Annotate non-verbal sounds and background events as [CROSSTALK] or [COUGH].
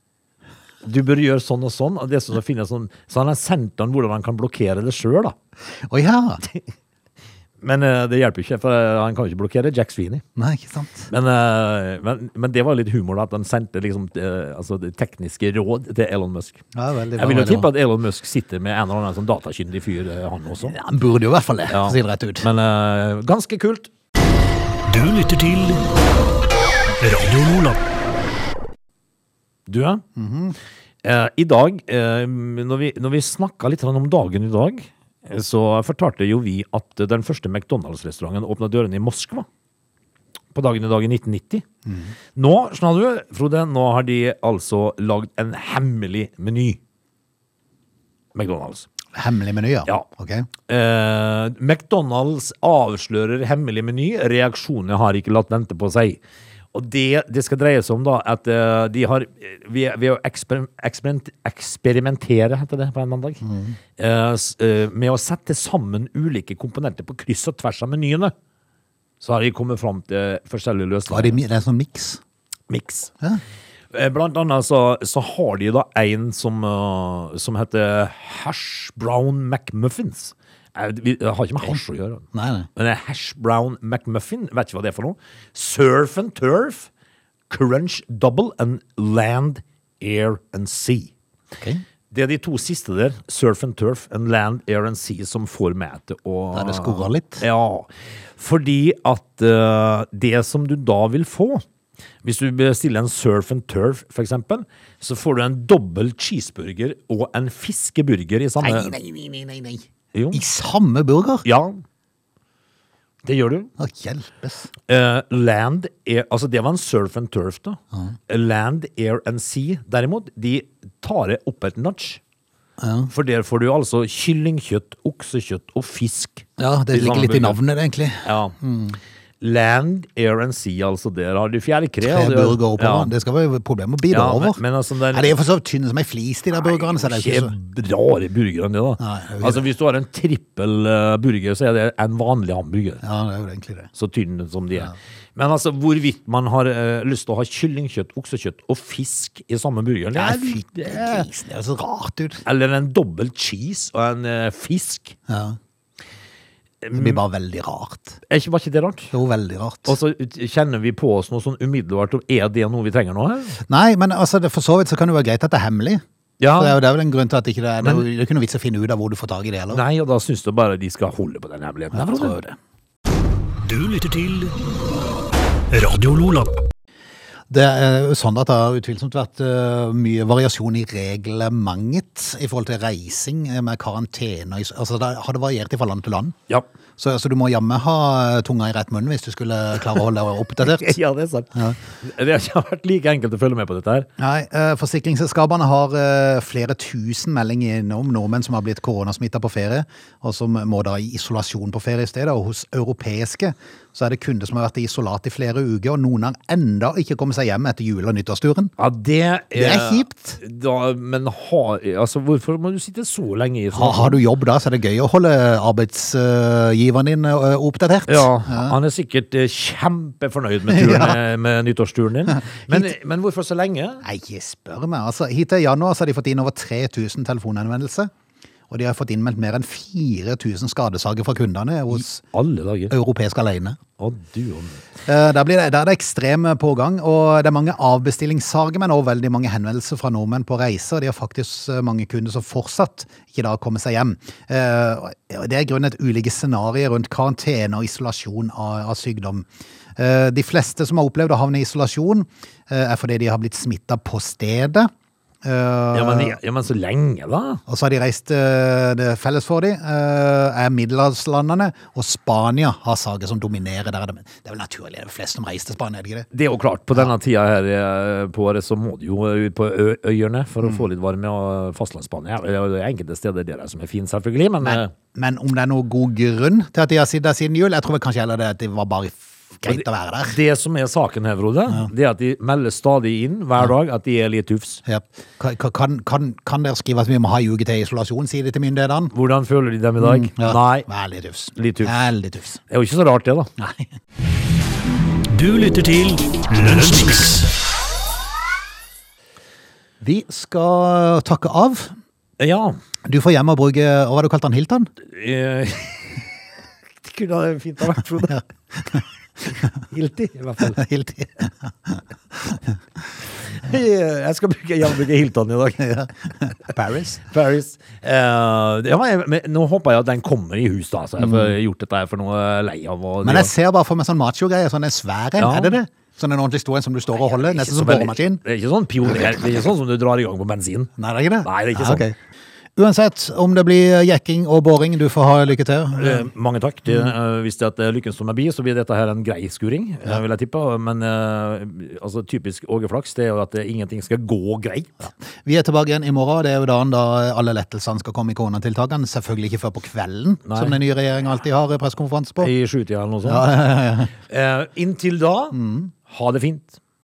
Du bør gjøre sånn og sånn. Og det som finnes sånn, så han har sendt han hvordan han kan blokkere det sjøl, da. Å ja! Men eh, det hjelper ikke, for eh, han kan jo ikke blokkere Jack Sweeney. Nei, ikke sant. Men, eh, men, men det var litt humor, da. At han sendte liksom, eh, altså, det tekniske råd til Elon Musk. Ja, veldig bra, jeg vil jo veldig tippe bra. at Elon Musk sitter med en eller annen sånn datakyndig fyr, eh, han også. Ja, han burde jo i hvert fall det, for Ja. å si det rett ut. Men eh, ganske kult. Du lytter til Radio Nordland. Du, ja. Eh, I dag, eh, når vi, når vi snakka litt om dagen i dag, eh, så fortalte jo vi at den første McDonald's-restauranten åpna dørene i Moskva. På dagen i dag i 1990. Nå, skjønner du, Frode, nå har de altså lagd en hemmelig meny. McDonald's. Hemmelig meny, ja. Ja. Ok. Eh, McDonald's avslører hemmelig meny. Reaksjonene har ikke latt vente på seg. Og det det skal dreie seg om, da, at eh, de har eh, Ved, ved å eksper, eksperiment, eksperimentere, heter det på en mandag, eh, s- eh, med å sette sammen ulike komponenter på kryss og tvers av menyene, så har de kommet fram til forskjellige Hva er løsninger. det, mi- det er en sånn miks? Mix. Ja. Eh, Blant annet så, så har de da en som, eh, som heter Hash Brown McMuffins. Eh, vi- Det har ikke med hasj å gjøre. Nei, nei. Men det er Hash Brown McMuffin, vet ikke hva det er for noe. Surf and Turf, Crunch Double and Land Air and Sea. Ok. Det er de to siste der, Surf and Turf and Land, Air and Sea, som får meg til å Da er det skorret litt. Ja. Fordi at eh, det som du da vil få Hvis du bestiller en Surf and Turf, for eksempel, så får du en dobbel cheeseburger og en fiskeburger i samme Nei, nei, nei, nei, nei, nei. Jo. I samme burger? Ja. Det gjør du. Å, hjelpes. Eh, land Air, altså Det var en surf and turf, da. Land, air and sea, derimot, de tar det opp et notch. For der får du altså kyllingkjøtt, oksekjøtt og fisk. Ja, det samme ligger litt i burger. navnet, Mm. det, egentlig. Ja. Land, air and sea, altså. Der har du fjærkre. Tre og du har- burger oppover. Ja. Det skal være problem å bidra Ja, men- over. men altså, det er- Nei, de er for så vidt tynne som ei flis, de der burgerne. Så det er jo ikke så... Ikke rare burgere enn det, da. Nei, det er jo ikke altså Hvis du har en trippel eh, burger, så er det en vanlig hamburger. Ja, det er jo egentlig det. så tynne som de er. Men altså, hvorvidt man har eh, lyst til å ha kyllingkjøtt, oksekjøtt og fisk i samme burger det Nei, er- fytti grisen, det er så rart ut. Eller en dobbel cheese og en eh, fisk. Ja. Det blir bare veldig rart. Er ikke, var ikke det rart? Jo, veldig rart. Og så ut- kjenner vi på oss noe sånn umiddelbart om er det noe vi trenger nå her? Nei, men altså, det, for så vidt så kan det være greit at det er hemmelig. Ja. For Det er jo det er vel en grunn til at ikke det er Det er jo- det er ikke noe vits å finne ut av hvor du får tak i det heller. Nei, og da syns du bare de skal holde på den hemmeligheten. Jeg Frode. tror det. Du lytter til Radio Lola. Det er jo sånn at det har utvilsomt vært eh, mye variasjon i reglementet i forhold til reising eh, med karantene. Altså, det har det variert fra land til land. [LAUGHS] Ja. Så altså, du må jammen ha eh, tunga i rett munn hvis du skulle klare å holde deg [LAUGHS] oppdatert. ja, det er sant. Det har ikke vært like enkelt å følge med på dette her. Nei, eh, Forsikringsselskapene har eh, flere tusen meldinger innom nordmenn som har blitt koronasmitta på ferie, og som må da i isolasjon på ferie i stedet. Og hos europeiske så er det kunder som har vært i isolat i flere uker, og noen har enda ikke kommet seg hjem etter jul- og nyttårsturen. Ja, det er, Det er kjipt. Da, men har, altså, hvorfor må du sitte så lenge i sånn- Har, har du jobb da, så er det gøy å holde arbeidsgiveren din eh, oppdatert. Ja, han er sikkert eh, kjempefornøyd [LAUGHS] med, turen, eh, med nyttårsturen [LAUGHS] din. Men, men hvorfor så lenge? Nei, ikke spør meg. Altså, hittil i januar så har de fått inn over 3000 telefonanvendelser. Og de har fått innmeldt mer enn 4000 skadesaker fra kundene hos Alle dager. europeisk alene. Å, du om det. Eh, Der, blir det, der er det ekstrem pågang, og det er mange avbestillingssaker, men også veldig mange henvendelser fra nordmenn på reise, og de har faktisk eh, mange kunder som fortsatt ikke da kommer seg hjem. Eh, og Det er i grunnen et ulike scenarier rundt karantene og isolasjon av, av sykdom. Eh, De fleste som har opplevd å havne i isolasjon, eh, er fordi de har blitt smitta på stedet. Eh, Ja, men, ja, men så lenge, da? og så har de reist eh, det er felles for de, eh, er middelhavslandene, og Spania har saker som dominerer der. er det- Det er vel naturlig, det er flest som reiser til Spania, er det ikke det? Det er jo klart, på denne tida her eh, på året så må du jo ut på ø- øyene for å få litt varme. Og fastlandsbane her, det er jo enkelte steder der som er fine, selvfølgelig, men, Men, eh, men om det er noe god grunn til at de har sittet der siden jul, jeg tror vel kanskje heller det at det var bare f- greit å være der. det som er saken her, Frode, det er at de melder stadig inn hver dag at de er litt tufs. Ja. Ka- ka- Kan, kan, kan dere skrive at vi må ha en uke til isolasjon, sier de til myndighetene? Hvordan føler de dem i dag? Ja. Nei. Vær litt tufs. Litt tufs. Vær litt tufs. [LAUGHS] Det er jo ikke så rart, det, da. Nei. Du lytter til Lunsjmix. Vi skal takke av. Ja. Du får hjem og bruke, hva var det du kalte han, [LAUGHS] Hilton? Eh, [LAUGHS] Det kunne det fint ha vært, Frode. [LAUGHS] Hilti, i hvert fall. [LAUGHS] Hilti. Jeg skal bruke, jeg bruker Hilton i dag. [LAUGHS] Ja. Paris. Paris. Eh, ja, men, jeg- men, nå håper jeg at den kommer i hus, da, så jeg får gjort dette her for noe jeg er lei av. å Mm. Men jeg drive- ser bare for meg sånn macho-greier, sånn en svær en, Ja. er det det? Sånn en ordentlig stor en som du står og holder, Ikke nesten så som veldig- boremaskin? Det er ikke [LAUGHS] sånn pioner. Det er ikke sånn som du drar i gang på bensin. Nei, det er ikke det? Nei, det er ikke Ja, sånn. ok. Uansett om det blir jekking og boring, du får ha lykke til. Eh, mange takk. Det, Mm. eh, hvis det er lykken som er bi, så blir dette her en grei skuring, eh, vil jeg tippe. Men eh, altså, typisk Åge Flaks det er jo at eh, ingenting skal gå greit. Vi er tilbake igjen i morgen, det er jo dagen da alle lettelsene skal komme i koronatiltakene. Selvfølgelig ikke før på kvelden, Nei. som den nye regjeringen alltid har pressekonferanse på. i sjutida eller noe sånt. Eh, inntil da, ha det fint.